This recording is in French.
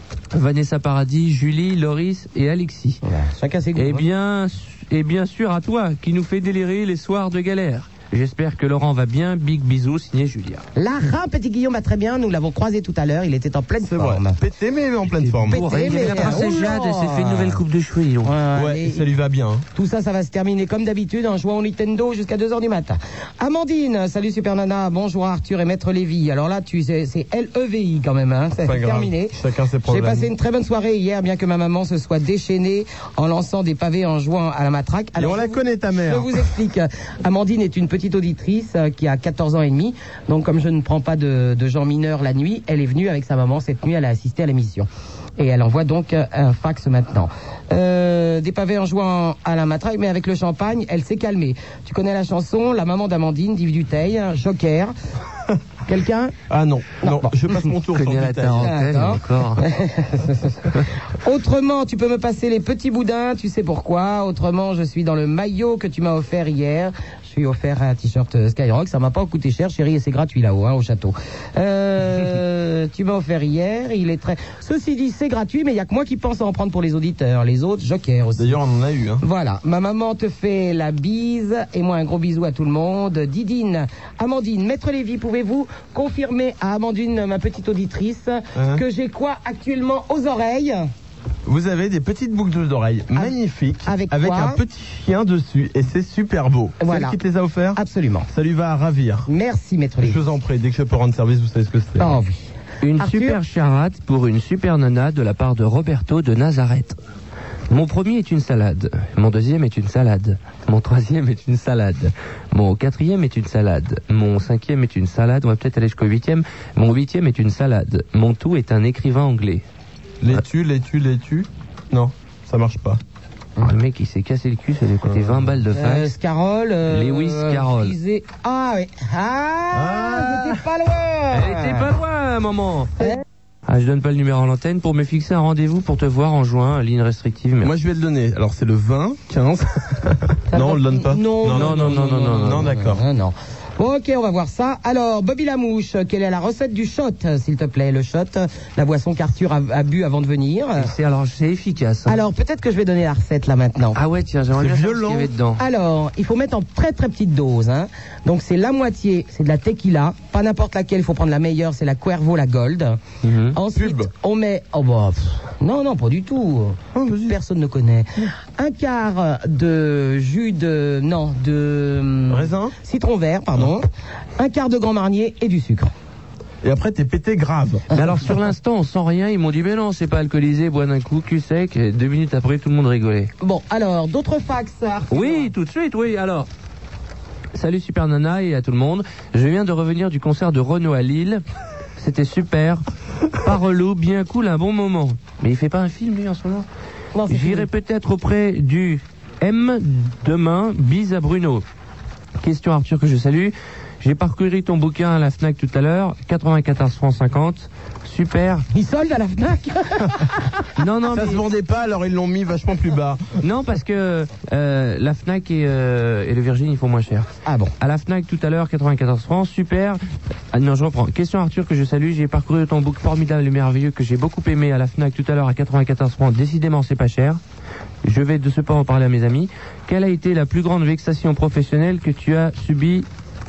Vanessa Paradis, Julie, Loris et Alexis. Chacun ses goûts. Et hein. Eh bien, et bien sûr à toi, qui nous fait délirer les soirs de galère. J'espère que Laurent va bien. Big bisous, signé Julien. Lara, petit Guillaume va très bien. Nous l'avons croisé tout à l'heure. Il était en pleine C'est vrai. forme. Pété, mais en pleine forme. pété. Pour elle, il y avait la mais, princesse oh là Jade, elle s'est fait une nouvelle coupe de cheveux. dis donc. Ouais, Ouais, et- et ça lui va bien. hein. Tout ça, ça va se terminer comme d'habitude en jouant au Nintendo jusqu'à 2h du matin. Amandine, salut Super Nana, bonjour Arthur et Maître Lévy. Alors là, tu sais, c'est L-E-V-I quand même, hein. c'est Pas grave. terminé. Chacun ses J'ai problèmes. passé une très bonne soirée hier, bien que ma maman se soit déchaînée en lançant des pavés en jouant à la matraque. Et Alors, on je la vous- connaît, ta Je mère. vous explique. Amandine est une petite auditrice euh, qui a 14 ans et demi. Donc, comme je ne prends pas de, de gens mineurs la nuit, elle est venue avec sa maman cette nuit. Elle a assisté à l'émission. Et elle envoie donc euh, un fax maintenant. Euh, des pavés en jouant à la matraque, mais avec le champagne, elle s'est calmée. Tu connais la chanson La maman d'Amandine, d'Yves Duteil, Joker. Quelqu'un Ah non, non, bon. Ah, je passe mon tour sur Connais la Vitaille. tarentelle D'accord. encore. Autrement, tu peux me passer les petits boudins, tu sais pourquoi. Autrement, je suis dans le maillot que tu m'as offert hier. Je suis offert un t-shirt euh, Skyrock, ça m'a pas coûté cher, chérie, et c'est gratuit là-haut, hein, au château. Euh, tu m'as offert hier, il est très. Ceci dit, c'est gratuit, mais il y a que moi qui pense à en prendre pour les auditeurs. Les autres, joker aussi. D'ailleurs, on en a eu. Hein. Voilà, ma maman te fait la bise et moi un gros bisou à tout le monde. Didine, Amandine, Maître Lévy, pouvez-vous confirmer à Amandine, ma petite auditrice, Hein que j'ai quoi actuellement aux oreilles Vous avez des petites boucles d'oreilles magnifiques avec quoi un petit chien dessus et c'est super beau. Voilà. Celle qui te les a offerts, Absolument. ça lui va à ravir. Merci, maître Je Lévy. vous en prie, dès que je peux rendre service, vous savez ce que c'est. Ah oui. Une Arthur super charade pour une super nana de la part de Roberto de Nazareth. Mon premier est une salade. Mon deuxième est une salade. Mon troisième est une salade. Mon quatrième est une salade. Mon cinquième est une salade. On va peut-être aller jusqu'au huitième. Mon huitième est une salade. Mon tout est un écrivain anglais. Laitue, laitue, laitue. Non, ça marche pas. Ah, Le mec, il s'est cassé le cul, ça lui a coûté 20 balles de Euh, face. Scarole. euh, Lewis euh, Carroll. Frisé. Ah oui. Ah, Ah. j'étais pas loin. Euh, Elle était pas loin, maman Ah, je donne pas le numéro en l'antenne pour me fixer un rendez-vous pour te voir en juin, ligne restrictive. merci. Moi, je vais le donner. Alors, c'est le 20, 15. non, on le donne pas. Non, non, non, non, non, non, non, Non, d'accord. Non, non. Ok, on va voir ça. Alors, Bobby Lamouche, quelle est la recette du shot, euh, s'il te plaît Le shot, euh, la boisson qu'Arthur a, a bu avant de venir. Euh, C'est alors c'est efficace. hein. Alors, peut-être que je vais donner la recette là maintenant. ah ouais, tiens, j'aimerais bien C'est savoir ce violent. qu'il y avait dedans. Alors, il faut mettre en très très petite dose. Hein. Donc c'est la moitié, c'est de la tequila, pas n'importe laquelle, il faut prendre la meilleure, c'est la Cuervo, la Gold. Mhm. Ensuite, Pub. on met... Oh bah, pff, non, non, pas du tout. Oh, vas-y. Personne ne connaît. Un quart de jus de... Non, de... hum, Raisin. Citron vert, pardon. Ah. Un quart de Grand Marnier et du sucre. Et après, t'es pété grave. Mais alors sur l'instant, on sent rien, ils m'ont dit mais non, c'est pas alcoolisé, bois d'un coup, cul sec, et deux minutes après tout le monde rigolait. Bon, alors, d'autres fax Arthur Oui, tout de suite, oui, alors. Salut Super Nana et à tout le monde. Je viens de revenir du concert de Renaud à Lille. C'était super, pas relou, bien cool, un bon moment. Mais il fait pas un film lui en ce moment Non, c'est J'irai fini. peut-être auprès du M demain, bis à Bruno. Question Arthur que je salue. J'ai parcouru ton bouquin à la FNAC tout à l'heure, 94 francs 50. Super. Il solde à la FNAC Ah, Non, non, Ça mais- se vendait pas, alors ils l'ont mis vachement plus bas. non parce que euh, la FNAC et, euh, et le Virgin, ils font moins cher. Ah bon À la FNAC tout à l'heure, 94 francs, super. Ah non, je reprends. Question Arthur que je salue, j'ai parcouru ton book formidable et merveilleux que j'ai beaucoup aimé à la FNAC tout à l'heure à 94 francs, décidément c'est pas cher. Je vais de ce pas en parler à mes amis. Quelle a été la plus grande vexation professionnelle que tu as subie